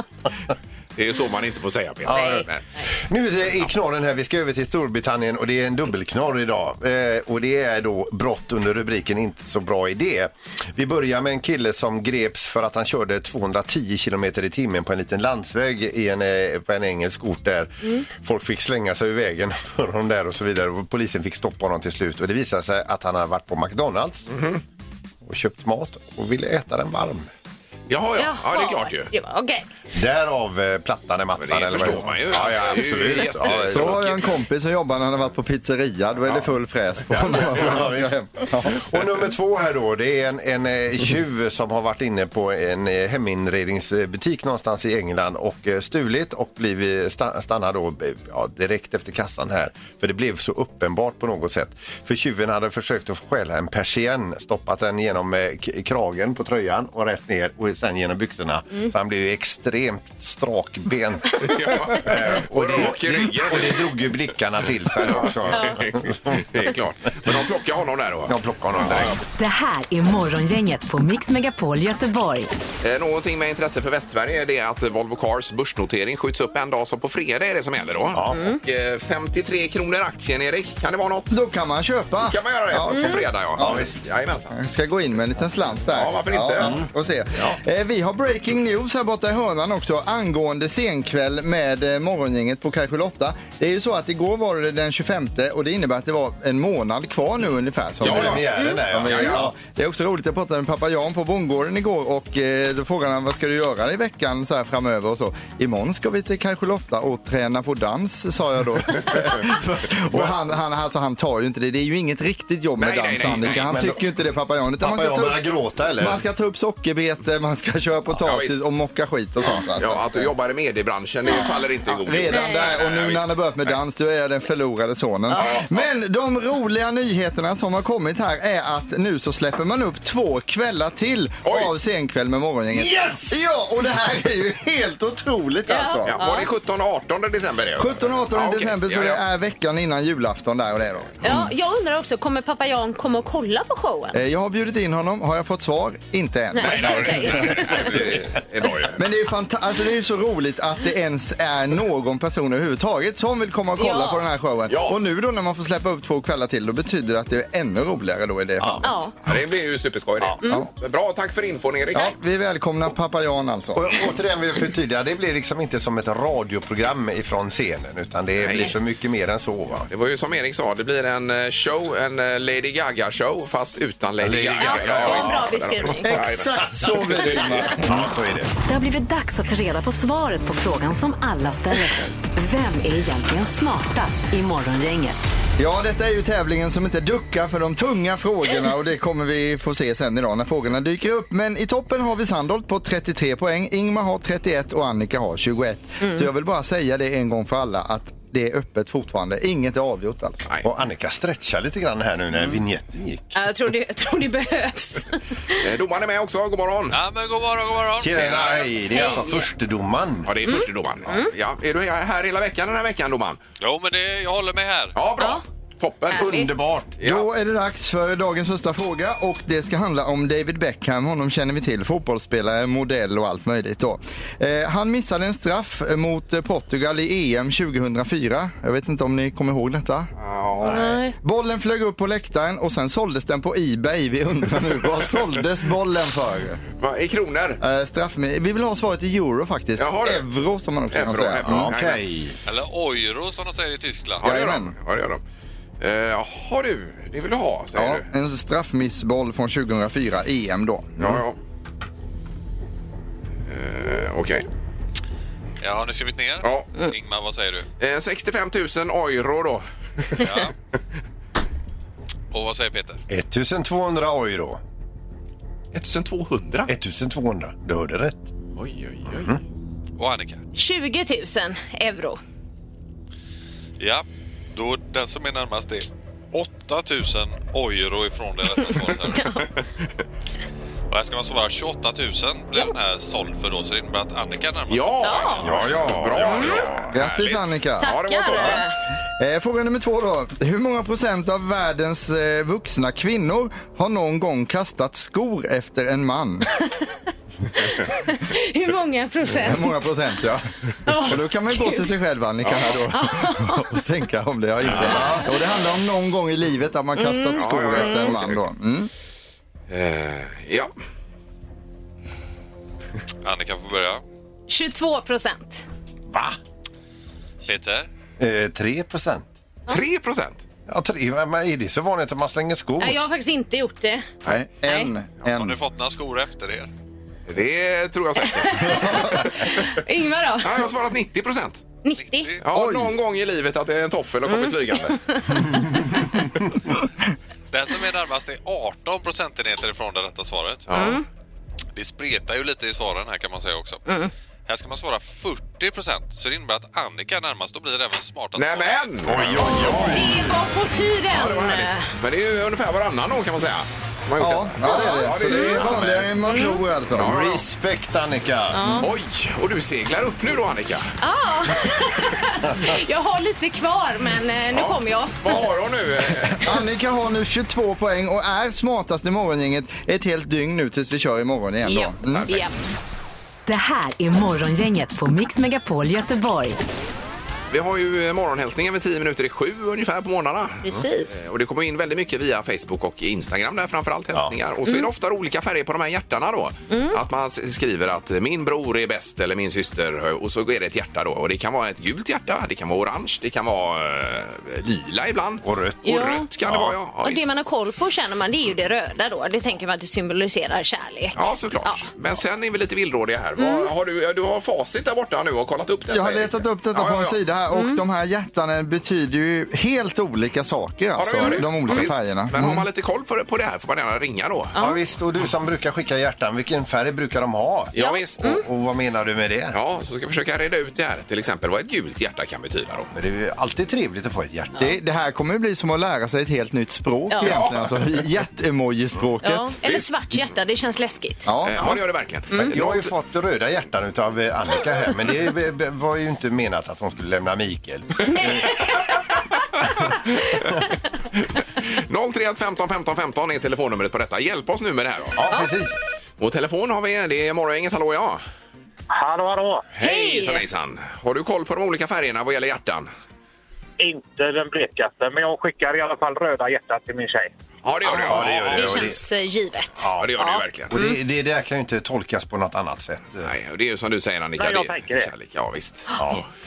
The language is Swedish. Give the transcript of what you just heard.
Det är ju så man inte får säga Peter. Nej. Men- Nu är knorren här. Vi ska över till Storbritannien och det är en dubbelknorr idag. Eh, och det är då brott under rubriken inte så bra idé. Vi börjar med en kille som greps för att han körde 210 kilometer i timmen på en liten landsväg i en, eh, på en engelsk ort där Mm. folk fick slänga sig i vägen för honom där och så vidare. Och polisen fick stoppa honom till slut och det visade sig att han hade varit på McDonalds Mhm. och köpt mat och ville äta den varm. Jaha, ja. ja, det är Jaha, klart ju. det var- Okej. Därav eh, plattan i mattan. Men det eller vad förstår heter. man ju. Ja, ja, Det är ju absolut. jätte- Ja, Så har jag en kompis som jobbar när han har varit på pizzeria. Då är det full fräs på honom. Ja, visst. Och nummer två här då, det är en, en eh, tjuv som har varit inne på en eh, heminredningsbutik någonstans i England och eh, stulit och blivit sta- stannad då eh, ja, direkt efter kassan här. För det blev så uppenbart på något sätt. För tjuven hade försökt att stjäla en persienn, stoppat den genom eh, k- kragen på tröjan och rätt ner och sen genom byxorna. Mm. Så han blev ju extremt strakbent. Ja. Eh, Och rak i ryggen. och det drog ju blickarna till sig också. Mm, det är klart. Men de plockar honom där då? De plockade honom direkt. Det här är Morgongänget på Mix Megapol Göteborg. Eh, någonting med intresse för Västsverige är det att Volvo Cars börsnotering skjuts upp en dag, så på fredag är det som gäller då. Och, eh, 53 kronor aktien, Erik. Kan det vara något? Då kan man köpa. Kan man göra det? Ja, På fredag, ja. Ja, visst. Jajamensan. Jag ska gå in med en liten slant där. Ja, varför inte? och se. Eh, vi har breaking news här borta i hörnan också angående senkväll med eh, Morgongänget på Kanske Lotta. Det är ju så att igår var det den 25 och det innebär att det var en månad kvar nu ungefär. Som Ja, det- ja. Mm. Premiären där, ja. Ja, men, ja. ja. Det är också roligt, jag pratade med pappa Jan på bondgården igår och eh, då frågade han vad ska du göra i veckan så här framöver och så. Imorgon ska vi till Kajsjolotta och träna på dans sa jag då. och han, han, alltså, han tar ju inte det, det är ju inget riktigt jobb med Nej, nej, dans nej, Annika. nej, Han men tycker då- ju inte det pappa Jan. Utan Pappa, man, ska jag ta börjar upp, gråta eller? man ska ta upp sockerbetor, man ska köra potatis visst. och mocka skit och sånt. Alltså. Ja, att du jobbar i mediebranschen, det faller inte i god jord. Redan Nej. där och Nej, nu när visst. han har börjat med dans, då är jag den förlorade sonen. Men de roliga nyheterna som har kommit här är att nu så släpper man upp två kvällar till Oj. av Senkväll med Morgongänget. Yes! Ja, och det här är ju helt otroligt alltså. Ja, var det 17 och 18 december? det? 17 och 18 Ja, okej. december, så Ja, ja. det är veckan innan julafton där och det då. Ja, Mm. jag undrar också, kommer pappa Jan komma och kolla på showen? Eh, Jag har bjudit in honom, har jag fått svar? Inte än. Eh, Nej, okej. Det är bra ju. Men det är, ju fanta- alltså det är ju så roligt att det ens är någon person överhuvudtaget som vill komma och kolla Ja. på den här showen. Ja. Och nu då när man får släppa upp två kvällar till, då betyder det att det är ännu roligare då i det fallet. Ja. Ja, Det blir ju superskoj det. Mm. Men Bra, tack för infon Erik. Ja, vi välkomnar pappa Jan Och alltså. jag återigen vill jag förtydliga, det blir liksom inte som ett radioprogram ifrån scenen utan det blir så mycket mer än så. Va? Det var ju som Erik sa, det blir en eh, show, en eh, Lady Gaga-show fast utan Lady, Lady Gaga. Ja, Gaga, det är en bra visst. beskrivning. Ja, Exakt så blir det Ingmar. Ja, så är det. Det har blivit dags att ta reda på svaret på frågan som alla ställer sig. Vem är egentligen smartast i Morgongänget? Ja, detta är ju tävlingen som inte duckar för de tunga frågorna och det kommer vi få se sen idag när frågorna dyker upp. Men i toppen har vi Sandholt på 33 poäng, Ingmar har 31 och Annika har 21. Så jag vill bara säga det en gång för alla att det är öppet fortfarande. Inget är avgjort alltså. Nej. Och Annika stretchar lite grann här nu när vignetten gick. Ja, Jag tror det, jag tror det behövs. Eh, Domaren är med också, god morgon. Ja, men god morgon, god morgon. Tjena, hej! Det är alltså förstedomaren. Ja, det är förste domaren. Ja, är du här hela veckan den här veckan domaren? Jo, men det, jag håller mig här. Ja, bra. Toppen. Härligt. Underbart. Då Ja. är det dags för dagens första fråga och det ska handla om David Beckham. Honom känner vi till, fotbollsspelare, modell och allt möjligt då. Eh, han missade en straff mot eh, Portugal i EM 2004. Jag vet inte om ni kommer ihåg detta? Nej. Bollen flög upp på läktaren och sen såldes den på Ebay. Vi undrar nu, vad såldes bollen för? Va, I kronor? Eh, straff med, vi vill ha svaret i euro faktiskt. Jaha, du. Euro som man också kan Euro, säga. euro. Ja. Okej. Eller euro som de säger i Tyskland. Ja, det gör de. Jajamän. Ja, det gör de. Eh, Jaha du, det vill du ha säger Ja, du? en straffmissboll från 2004, EM då. Ja, ja. Eh, Okej. Ja, har ni skrivit ner? Mm. Ja. Ingmar, vad säger du? Eh, 65 000 euro då. Ja. Och vad säger Peter? 1200 euro. 1200? 1200. Du hörde rätt. Oj, oj, oj. Och Annika? 20 000 euro. Ja, då den som är närmast är 8000 euro ifrån det rätta svaret här. Och här ska man svara 28 000 blir den här såld för då, så det innebär att Annika är närmast. Ja! Ja, ja. Bra! Mm. Ja. Grattis Annika! Ja, det var toppen. Tackar! Eh, fråga nummer två då. Hur många procent av världens eh, vuxna kvinnor har någon gång kastat skor efter en man? Hur många Hur procent? många procent ja. Och då kan man ju gå till sig själv Annika här då och tänka om det har gjort det. Och det handlar om någon gång i livet att man kastat skor Ja, ja, ja. efter en man då. Mm. Eh, ja. Annika får börja. 22 procent. Peter? Eh, 3 procent. 3 procent? Ja, 3. Men men är det så vanligt att man slänger skor? Nej, jag har faktiskt inte gjort det. Nej, en. Har ni en. fått några skor efter er? Det tror jag säkert. Ingvar då? Ja, jag har svarat 90 procent. 90. Ja, Oj. Mm. någon gång i livet att det är en toffel och kommit flygande. Den som är närmast är 18 procentenheter ifrån det rätta svaret. Det spretar ju lite i svaren här kan man säga också. Här ska man svara 40 procent, så det innebär att Annika är närmast. Då blir det även smartast. Nej men! Oj, oj, oj! Det var på Ja, det var tiden! härligt. Men det är ju ungefär varannan år kan man säga. som har gjort Ja, detta. ja, det är det. Så det är det. vanligare än man tror alltså. Respekt Annika! Oj, och du seglar upp nu då Annika. Ja. Jag har lite kvar, men eh, nu Ja. kommer jag. Vad har hon nu? Eh, Annika har nu 22 poäng och är smartast i morgongänget ett helt dygn nu tills vi kör imorgon igen Ja. då. Mm. Ja. Det här är Morgongänget på Mix Megapol Göteborg. Vi har ju eh, morgonhälsningen vid 10 minuter i sju ungefär på morgnarna. Precis. Eh, Och det kommer in väldigt mycket via Facebook och Instagram där framförallt hälsningar. Och så är det ofta olika färger på de här hjärtarna då. Att man s- skriver att min bror är bäst eller min syster och så är det ett hjärta då. Och det kan vara ett gult hjärta, det kan vara orange, det kan vara eh, lila ibland. Och rött. Och Ja. rött kan det vara ja. ja Och det visst. man har koll på känner man, det är ju det röda då. Det tänker man att det symboliserar kärlek. Ja, såklart. Ja. Men sen är vi lite villrådiga här. Vad- Har du, du har facit där borta nu och kollat upp det? Jag har letat upp detta på en sida här, och Mm. de här hjärtan betyder ju helt olika saker, alltså, gör det. de olika Visst. färgerna. Mm. Men har man lite koll för, på det här får man gärna ringa då. Ja, visst, och du som brukar skicka hjärtan, vilken färg brukar de ha? Ja, visst. Och, och vad menar du med det? Ja, så ska vi försöka reda ut det här. Till exempel vad ett gult hjärta kan betyda då. Men det är ju alltid trevligt att få ett hjärta. Det, det här kommer ju bli som att lära sig ett helt nytt språk Ja. egentligen, alltså hjärtemojispråket. Ja. Ja. Eller svart hjärta, det känns läskigt. Ja. Eh, Ja, det gör det verkligen. Mm. Jag har ju fått röda hjärtan av Annika här, men det b- b- var ju inte menat att hon skulle lämna Mikael. 031 15 15 15 är telefonnumret på detta. Hjälp oss nu med det här då. Ja, precis. Och telefon har vi, det är Morgongänget, hallå ja. Hallå, hallå. Hej! Hejsan hejsan. Har du koll på de olika färgerna vad gäller hjärtan? Inte den blekaste, men jag skickar i alla fall röda hjärtat till min tjej. Ja, det gör du. Ja, det gör du. Det känns eh, givet. Ja, det gör du ju verkligen. Och det, det där kan ju inte tolkas på något annat sätt. Nej, och det är ju som du säger Annika. Nej, jag är tänker det. kärlek. Ja, visst. Ja.